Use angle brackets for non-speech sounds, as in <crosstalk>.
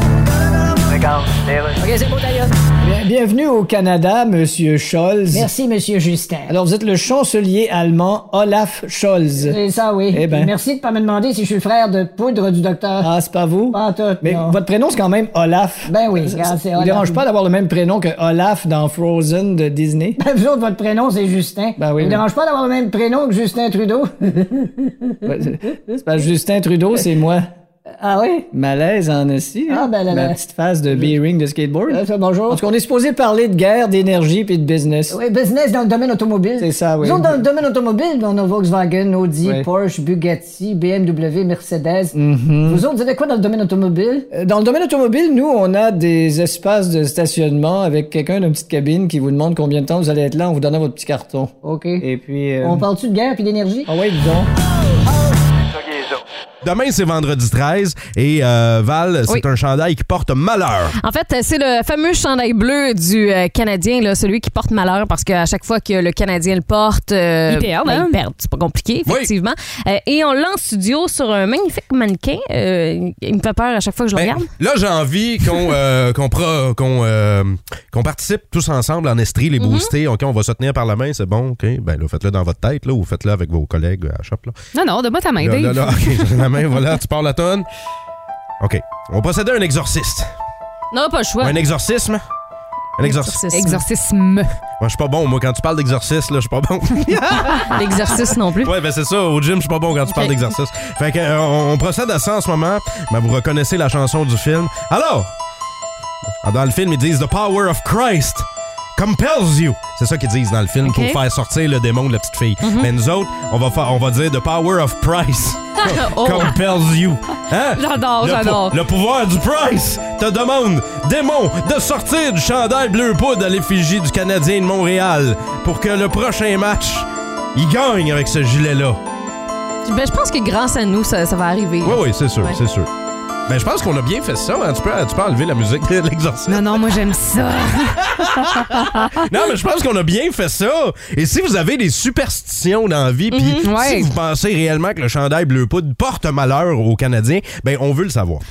D'accord. OK, c'est bon, d'ailleurs. ben, Bien- Bienvenue au Canada, Monsieur Scholz. Merci, Monsieur Justin. Alors, vous êtes le chancelier allemand Olaf Scholz. C'est ça, oui. Eh ben. Merci de pas me demander si je suis le frère de poudre du docteur. Ah, c'est pas vous? Pas en tout, Mais non. votre prénom, c'est quand même Olaf. Ben oui, Ça- regarde, c'est ça vous Olaf. dérange pas d'avoir le même prénom que Olaf dans Frozen de Disney? Ben, vous autres, votre prénom, c'est Justin. Ben oui, Ça vous mais- dérange pas d'avoir le même prénom que Justin Trudeau? Ouais, Bah, c'est- c'est pas Justin Trudeau, c'est moi. ah oui? Malaise en esti. hein? Ah, ben là, Ma là. petite phase de B-ring de skateboard. Euh, ça, bonjour. En tout cas, on est supposé parler de guerre, d'énergie puis de business. Oui, business dans le domaine automobile. C'est ça, oui. Nous autres, dans le domaine automobile, on a Volkswagen, Audi, Oui. Porsche, Bugatti, BMW, Mercedes. Vous autres, vous avez quoi dans le domaine automobile? Mm-hmm. Euh, Dans le domaine automobile, nous, on a des espaces de stationnement avec quelqu'un d'une petite cabine qui vous demande combien de temps vous allez être là en vous donnant votre petit carton. OK. Et puis... euh, On parle-tu de guerre puis d'énergie? Ah ouais, dis donc. Demain, c'est vendredi 13 et euh, Val, c'est Oui. un chandail qui porte Ah, malheur. <laughs> En fait, c'est le fameux chandail bleu du euh, Canadien, là, celui qui porte malheur parce qu'à chaque fois que le Canadien le porte, euh, Il perd, ben, hein? il perd. C'est pas compliqué, effectivement. <laughs> Euh, et on l'a en studio sur un magnifique mannequin. Euh, il me fait peur à chaque fois que je le Ben, regarde. là, j'ai envie qu'on euh, qu'on pro- qu'on, euh, qu'on participe tous ensemble en estrie, les boostés. OK, on va se tenir par la main, c'est bon. OK, ben là, faites-le dans votre tête là, ou faites-le avec vos collègues à la shop. Là. Non, non, donne-moi ta main, Là, Dave. là, là, OK, la main, voilà, tu pars la tonne. OK, on va procéder à un exorciste. Non, pas le Ou choix. un exorcisme. Un exorcisme. Exorcisme. Moi, je suis pas bon, moi, quand tu parles d'exorcisme, là, je suis pas bon. L'exercice non plus. Ouais, ben c'est ça, au gym, je suis pas bon quand tu parles d'exercice. Fait que, euh, on, on procède à ça en ce moment. Ben, vous reconnaissez la chanson du film. Alors, ah, dans le film, ils disent The Power of Christ compels you. C'est ça qu'ils disent dans le film Ok. Mhm. pour faire sortir le démon de la petite fille. Mais nous autres, on va, fa- on va dire The Power of Price <laughs> Oh. compels you. Hein? J'adore, Le j'adore. pou- Le pouvoir du Price te demande, démon, de sortir du chandail bleu poudre à l'effigie du Canadien de Montréal pour que le prochain match, il gagne avec ce gilet-là. Ben, je pense que grâce à nous, ça, ça va arriver. Oui, oui, c'est sûr, Ouais. c'est sûr. Mais je pense qu'on a bien fait ça. hein. Tu, peux, tu peux enlever la musique de l'exorcisme. Ah Non, non, moi j'aime ça. Non, mais je pense qu'on a bien fait ça. Et si vous avez des superstitions dans la vie, puis Ouais. si vous pensez réellement que le chandail bleu poudre porte malheur aux Canadiens, ben on veut le savoir.